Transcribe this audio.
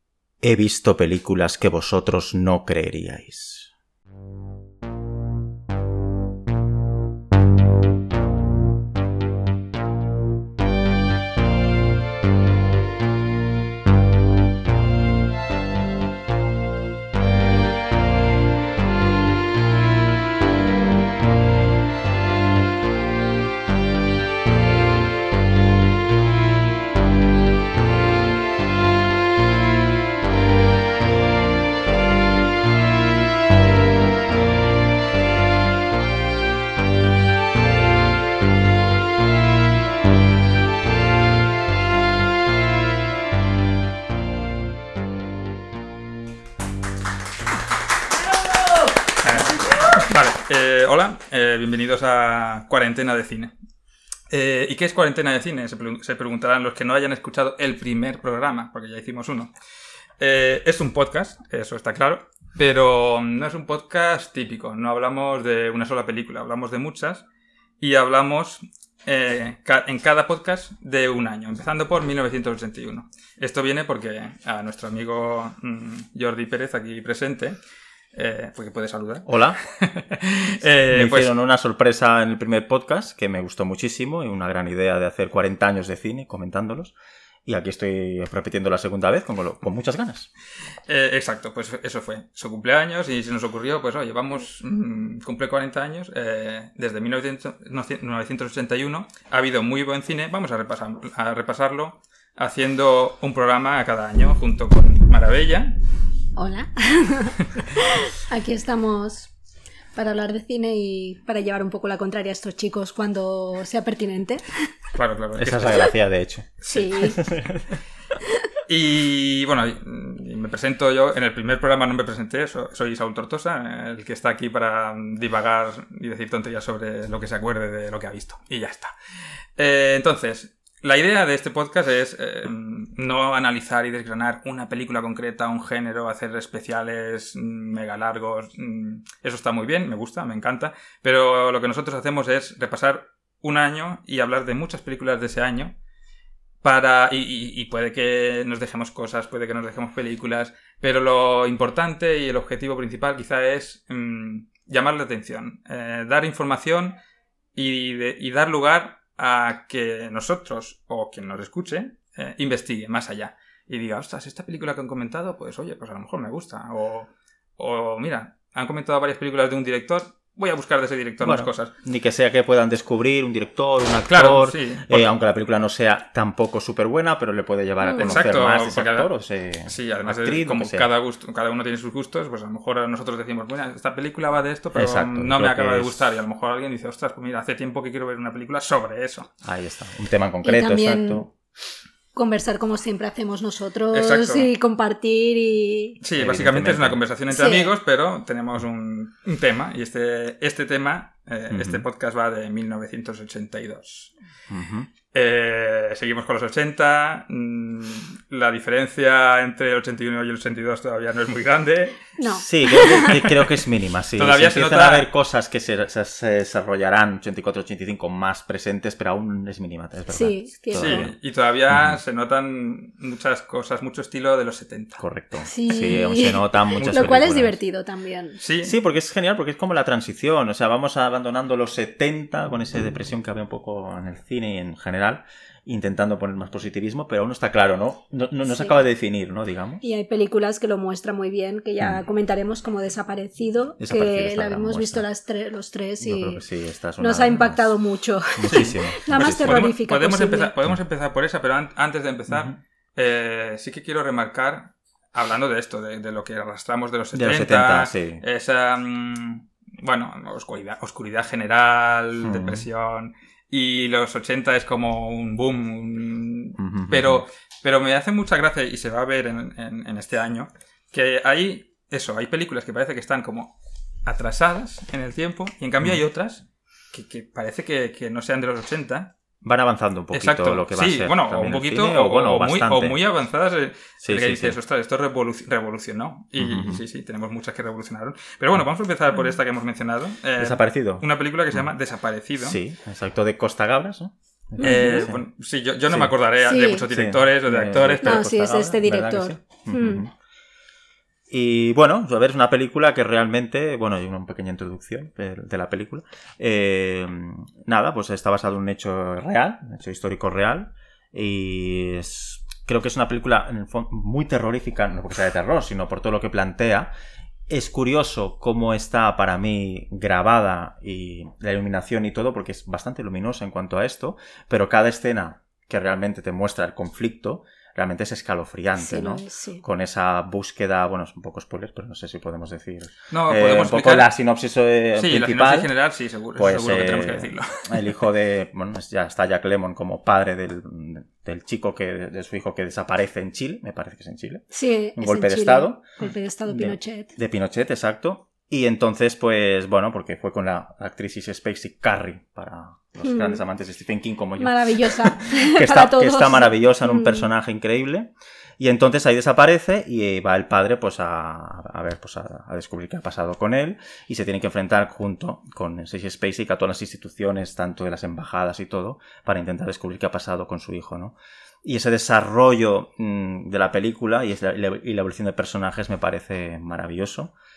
he visto películas que vosotros no creeríais. Vale, eh, hola, eh, bienvenidos a Cuarentena de Cine. Eh, ¿Y qué es Cuarentena de Cine? Se, pregun- se preguntarán los que no hayan escuchado el primer programa, porque ya hicimos uno. Eh, es un podcast, eso está claro, pero no es un podcast típico, no hablamos de una sola película, hablamos de muchas y hablamos eh, ca- en cada podcast de un año, empezando por 1981. Esto viene porque a nuestro amigo mm, Jordi Pérez aquí presente, eh, porque puede saludar. Hola, Eh, me pues, hicieron una sorpresa en el primer podcast que me gustó muchísimo y una gran idea de hacer 40 años de cine comentándolos. Y aquí estoy repitiendo la segunda vez con, con muchas ganas. eh, exacto, pues eso fue. Su cumpleaños y se nos ocurrió, pues oye, vamos, mm, cumple 40 años, eh, desde 1900 1981 ha habido muy buen cine, vamos a, repasar- a repasarlo haciendo un programa cada año junto con Maravilla. Hola. Aquí estamos para hablar de cine y para llevar un poco la contraria a estos chicos cuando sea pertinente. Claro, claro. Esa es la gracia, de hecho. Sí. Y bueno, y- y me presento yo, en el primer programa no me presenté, so- soy Saúl Tortosa, el que está aquí para divagar y decir tonterías sobre lo que se acuerde de lo que ha visto. Y ya está. Eh, entonces, la idea de este podcast es eh, no analizar y desgranar una película concreta, un género, hacer especiales mm, mega largos. mm, Eso está muy bien, me gusta, me encanta. Pero lo que nosotros hacemos es repasar un año y hablar de muchas películas de ese año para y, y- y puede que nos dejemos cosas, puede que nos dejemos películas, pero lo importante y el objetivo principal quizá es mm, llamar la atención, eh, dar información y, de- y dar lugar a que nosotros o quien nos escuche eh, investigue más allá y diga, ostras, esta película que han comentado, pues oye, pues a lo mejor me gusta. O, o mira, han comentado varias películas de un director, voy a buscar de ese director Bueno, más cosas. Ni que sea que puedan descubrir un director, un actor, Claro, sí. Eh, aunque la película no sea tampoco súper buena, pero le puede llevar a Mm. conocer Exacto, más de ese porque actor además- o sea, Sí, además de- actriz, lo como que sea. cada gusto, cada uno tiene sus gustos, pues a lo mejor nosotros decimos, bueno, esta película va de esto, pero Exacto, no me creo que acaba de es- gustar. Y a lo mejor alguien dice, ostras, pues mira, hace tiempo que quiero ver una película sobre eso. Ahí está, un tema en concreto, y también exacto. conversar como siempre hacemos nosotros Exacto. y compartir y... Sí, básicamente es una Evidentemente. conversación entre Sí. amigos, pero tenemos un, un tema, y este, este tema, eh, Ujú. este podcast va de 1982. Ujú. Eh, seguimos con los 80, mm, la diferencia entre el 81 y el 82 todavía no es muy grande. No. Sí, creo que, que- creo que es mínima. Sí. Todavía se empiezan nota- a haber cosas que se, se- se desarrollarán 84-85 más presentes, pero aún es mínima. Es verdad. Sí, cierto. Todavía. Sí, y todavía Ujú. se notan muchas cosas, mucho estilo de los 70. Correcto. Sí. aún se notan muchas Lo cual es películas. divertido también. Sí, Sí, porque es genial, porque es como la transición. O sea, vamos abandonando los 70 con esa depresión que había un poco en el cine y en general, intentando poner más positivismo, pero aún no está claro, ¿no? No, no, no se Sí. acaba de definir, ¿no? Digamos. Y hay películas que lo muestran muy bien, que ya Mm. comentaremos como desaparecido, Desaparecido que está la gran hemos muestra. visto las tre- los tres Yo y creo que sí, esta es una nos de ha las- impactado mucho. Muchísimo. La más muchísimo. pues podemos, terrorífica. podemos posible. empezar, podemos empezar por esa, pero an- antes de empezar, Ujú. eh, sí que quiero remarcar, hablando de esto, de, de lo que arrastramos de los 70, De los 70, sí. esa, mm, bueno, oscuridad, oscuridad general, Hmm. depresión, y los 80 es como un boom, un- Ujú, pero, ujú. pero me hace mucha gracia, y se va a ver en, en- en este año, que hay, eso, hay películas que parece que están como atrasadas en el tiempo, y en cambio hay otras que, que parece que, que no sean de los 80, Van avanzando un poquito Exacto. lo que va sí, a ser. Bueno, o también el un poquito, cine, o, o muy, bastante. o muy avanzadas. eh, Sí, porque sí, dices, sí. ostras, esto revoluc- revolucionó. Y, Ujú, ujú. sí, sí, tenemos muchas que revolucionaron. Pero bueno, vamos a empezar por esta que hemos mencionado. eh, Desaparecido. una película que se llama Desaparecido. Sí, exacto, de Costa Gabras, ¿no? Eh, bueno, sí, yo, yo no me acordaré Sí. de muchos directores o de Eh, actores, pero No, sí, es este ¿verdad que director. sí? Mm. Ujú. Y bueno, a ver, es una película que realmente, bueno, hay una pequeña introducción de, de la película. Eh, nada, pues está basado en un hecho real, un hecho histórico real. Y es- creo que es una película en el fondo, muy terrorífica, no porque sea de terror, sino por todo lo que plantea. Es curioso cómo está para mí grabada y la iluminación y todo, porque es bastante luminosa en cuanto a esto, pero cada escena que realmente te muestra el conflicto realmente es escalofriante, Sí, lo ¿no? es, sí. Con esa búsqueda, bueno, es un poco spoiler, pero no sé si podemos decir. no, eh, podemos un poco explicar. la sinopsis eh, sí, la principal. sinopsis general, sí, seguro, eso Pues, seguro que eh, tenemos que decirlo. El hijo de. Bueno, es- ya está Jack Lemon como padre del, del chico que. de su hijo que desaparece en Chile, me parece que es en Chile. Sí, Un es golpe en de Chile. Estado. Mm. Golpe de Estado De- Pinochet. De Pinochet, exacto. Y entonces, pues, bueno, porque fue con la actriz Is Spacey Carrie para los Mm. grandes amantes de Stephen King como yo. Maravillosa. que para está, que todos. está maravillosa en un Mm. personaje increíble. Y entonces ahí desaparece y eh, va el padre pues a, a ver, pues a, a descubrir qué ha pasado con él y se tiene que enfrentar junto con Stacy Spacey a todas las instituciones, tanto de las embajadas y todo, para intentar descubrir qué ha pasado con su hijo, ¿no? Y ese desarrollo mm, de la película y, es la- y la y la evolución de personajes me parece maravilloso.